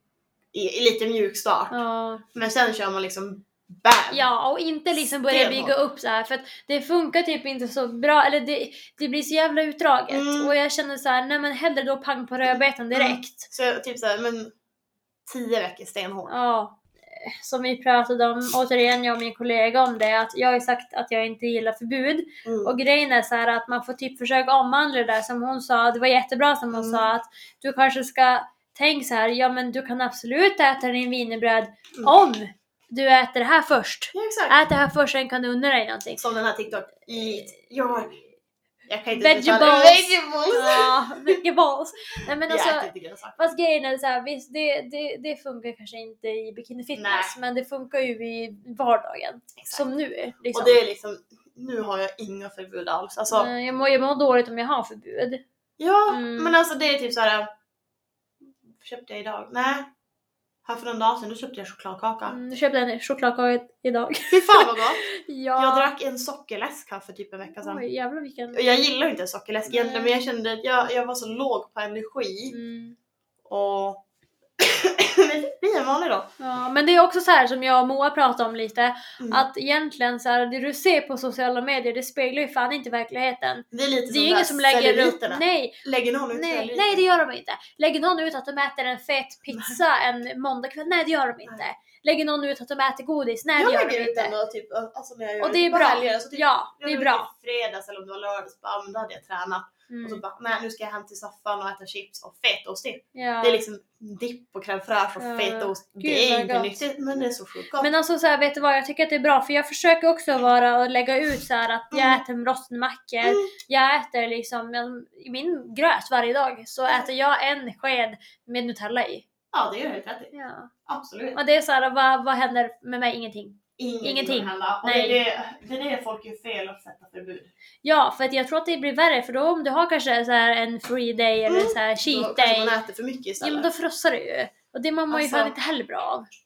i, i lite mjuk start. Ja. Men sen kör man liksom bam! Ja, och inte liksom börja Stenhårt. bygga upp så här för att det funkar typ inte så bra, eller det, det blir så jävla utdraget. Mm. Och jag känner så här, nej men hellre då pang på rödbetan direkt. Så jag, typ såhär, men 10 veckor stenhårt. Ja. Som vi pratade om, återigen jag och min kollega om det, att jag har ju sagt att jag inte gillar förbud. Mm. Och grejen är så här att man får typ försöka omvandla det där som hon sa, det var jättebra som hon Mm. sa att du kanske ska tänka så här, ja men du kan absolut äta din wienerbröd Mm. om du äter det här först. Ja exakt! Ät det här först, sen kan du unna dig någonting. Som den här TikTok. Eat your... Jag kan inte Vegetables. uttala- Vegetables! Ja, mycket balls. Nej men alltså, jag äter inte grönsaker. fast grejen är så här, visst det, det, det funkar kanske inte i bikini fitness, men det funkar ju i vardagen. Exakt. Som nu. Liksom. Och det är liksom, nu har jag inga förbud alls. Alltså, Eh, Jag mår, jag mår dåligt om jag har förbud. Ja, Mm. men alltså det är typ såhär... Köpte jag idag? Nej. Här för någon dag sedan, då köpte jag chokladkaka. Mm, jag köpte en chokladkaka idag. Fy fan vad gott! ja. Jag drack en sockerläsk här för typ en vecka sedan. Oj, jävlar vilken... Och Jag gillar ju inte sockerläsk egentligen Nej. men jag kände att jag, jag var så låg på energi Mm. och vi är en vanlig dag. Ja, men det är också så här som jag och Moa pratade om lite, Mm. att egentligen så här, det du ser på sociala medier det speglar ju fan inte verkligheten. det är lite Det är ju där ingen som lägger upp... celluliterna. Nej, Lägger någon ut Nej, celluliter? nej det gör de inte. Lägger någon ut att de äter en fet pizza en måndagkväll? Nej det gör de inte. Nej. Lägger någon ut att de äter godis? Nej jag det gör de lägger ut den inte. och typ, alltså när jag gör Och det är på bra. helger, alltså typ, Ja, jag det är la ut bra. i typ fredags eller om det var lördags, bara, ah, men då hade jag tränat. Och så Mm. bara, nej nu ska jag hem till soffan och äta chips och fetostdipp. Ja. Det är liksom dipp och crème fraîche och Ja. fetaost. Gud, Det är vad inte gott. nyttigt men det är så sjukt gott. Men alltså så här, vet du vad, jag tycker att det är bra för jag försöker också vara och lägga ut så här att jag Mm. äter en rostmackor, Mm. jag äter liksom, jag- i min gröt varje dag så Mm. äter jag en sked med Nutella i. Ja det gör jag helt rätt i. Ja. Absolut. Och det är så här, vad, vad händer med mig? Ingenting. Ingenting. kommer hända. Och Nej. det är det, det är det folk gör fel att sätta förbud. Ja, för att jag tror att det blir värre för då om du har kanske så här en free day eller Mm. så här Då cheat day. kanske man äter för mycket Ja istället. men då frossar det ju. Och det mår man ju Alltså- fan inte heller bra av.